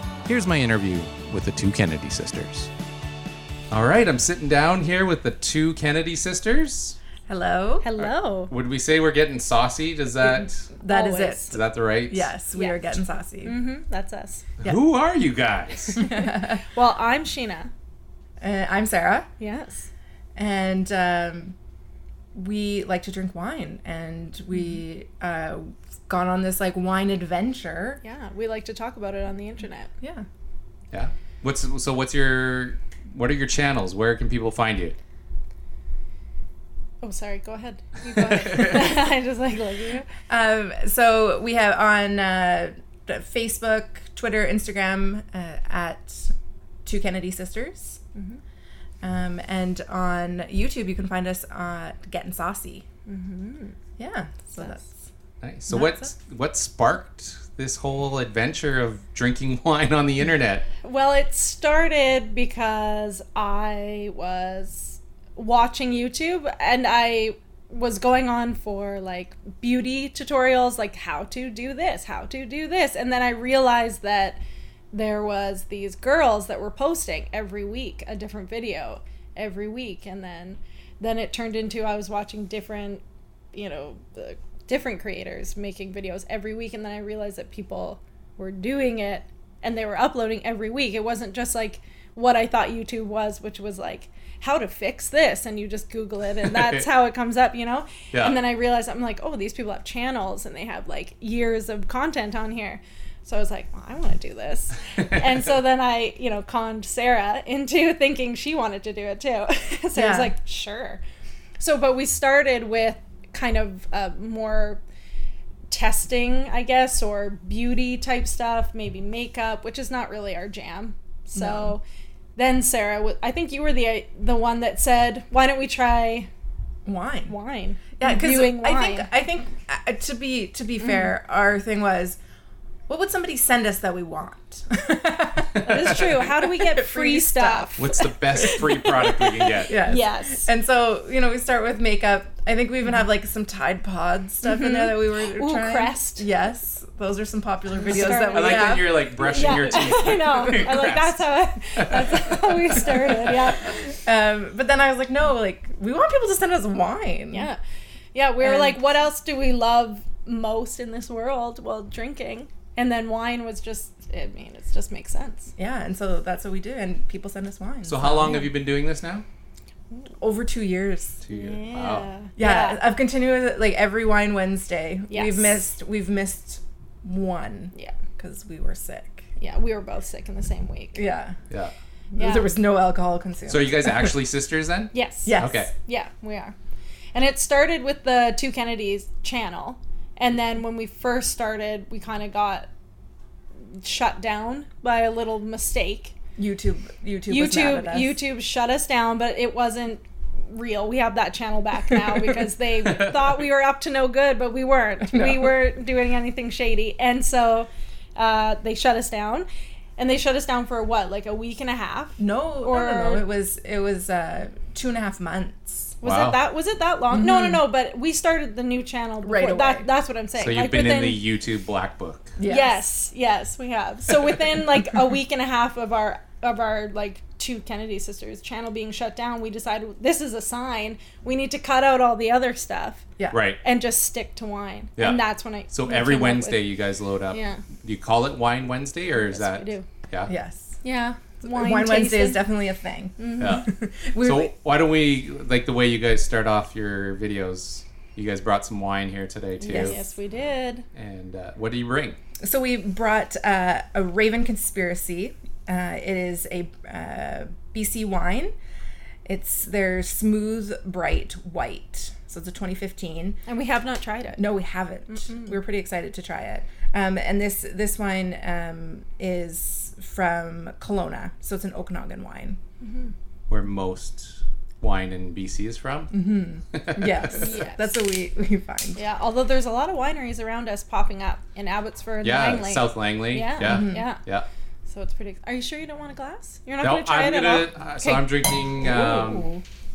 here's my interview with the two Kennedy sisters. All right, I'm sitting down here with the two Kennedy sisters. Hello. Hello. Would we say we're getting saucy? Does that is Mm-hmm. That is Always. it. that the right? Yes, we Yeah. are getting saucy. Mm-hmm. That's us. Yeah. Who are you guys? Well, I'm Sheena. Uh, I'm Sarah, Yes. and um, we like to drink wine, and we uh, gone on this like wine adventure. Yeah. We like to talk about it on the internet. Yeah. yeah. What's so? What's your? What are your channels? Where can people find you? Oh, sorry. Go ahead. You go ahead. I just like looking. at you. Um, so we have on uh, Facebook, Twitter, Instagram uh, at Two Kennedy Sisters. Um, and on YouTube, you can find us at Getting Saucy. Mm-hmm. Yeah, so that's Nice. So what That's what sparked this whole adventure of drinking wine on the internet? Well, it started because I was watching YouTube and I was going on for like beauty tutorials, like how to do this, how to do this. And then I realized that there was these girls that were posting every week a different video every week and then then it turned into I was watching different you know the different creators making videos every week and then i realized that people were doing it and they were uploading every week it wasn't just like what i thought youtube was which was like how to fix this and you just google it and that's how it comes up you know Yeah. and then i realized i'm like oh these people have channels and they have like years of content on here so i was like well, i want to do this and so then i you know conned sarah into thinking she wanted to do it too so i Yeah. was like sure so, but we started with kind of uh, more testing, I guess, or beauty type stuff, maybe makeup, which is not really our jam. So then Sarah, w- I think you were the the one that said, "Why don't we try wine. wine?" Yeah, because Reviewing I wine. Mm. think I think uh, to be to be fair, our thing was, what would somebody send us that we want? it's true. How do we get free stuff? What's the best free product we can get? yes. Yes. And so you know, we start with makeup. I think we even have like some Tide Pod stuff in there that we were Mm-hmm. Ooh, trying. Crest. Yes, those are some popular videos that Start with- we I like have. when you're like brushing your teeth. I know. I like that's how I, that's how we started. Yeah. um, but then I was like, no, like we want people to send us wine. Yeah. Yeah, we were And- like, what else do we love most in this world? Well, drinking. And then wine was just, I mean, it just makes sense. Yeah, and so that's what we do, and people send us wine. So how long have you been doing this now? over two years. Two years. Wow. Yeah. Yeah, I've continued like every wine Wednesday. Yes. We've missed we've missed one Yeah. because we were sick. Yeah. We were both sick in the same week. Yeah. Yeah. Yeah. there was no alcohol consumed. So are you guys actually sisters then? yes. yes. Okay. Yeah, we are. And it started with the Two Kennedys channel. And then when we first started, we kind of got shut down by a little mistake. YouTube YouTube was mad YouTube at us. YouTube shut us down, but it wasn't real. We have that channel back now because they thought we were up to no good, but we weren't. We No. weren't doing anything shady, and so uh, they shut us down. And they shut us down for what, like a week and a half? No, no, no, no. or- It was it was uh, two and a half months. Was Wow. it that? Was it that long? No, no, no. But we started the new channel before. Mm-hmm. Right away. That, that's what I'm saying. So you've Like, been in within- the YouTube black book. Yes, yes, we have. So within like a week and a half of our of our like two Kennedy sisters channel being shut down, we decided this is a sign. We need to cut out all the other stuff Yeah. Right. and just stick to wine. Yeah. And that's when I So we every came up with- Wednesday you guys load up. Yeah. Do you call it Wine Wednesday or is that? we do. Yeah. Yes. Yeah. Wine, Wine, Wednesday is tasting. Mm-hmm. definitely a thing. Yeah. We- So why don't we like the way you guys start off your videos? You guys brought some wine here today too. Yes. Yes, we did. And uh, what do you bring? so we brought uh, a Raven Conspiracy. Uh, it is a uh, BC wine. It's their smooth, bright white. So it's a 2015. And we have not tried it. No, we haven't. We were pretty excited to try it. Um, and this this wine um, is from Kelowna, so it's an Okanagan wine. Where most wine in BC is from. Mm-hmm. Yes, Yes. that's what we we find. Yeah, although there's a lot of wineries around us popping up in Abbotsford, Yeah, Langley. South Langley. Yeah, Yeah. mhm, Mm-hmm. Yeah. yeah. Yeah. So it's pretty. Are you sure you don't want a glass? You're not No, gonna try I'm it gonna. at all. Uh, so Okay. I'm drinking. Um, Ooh.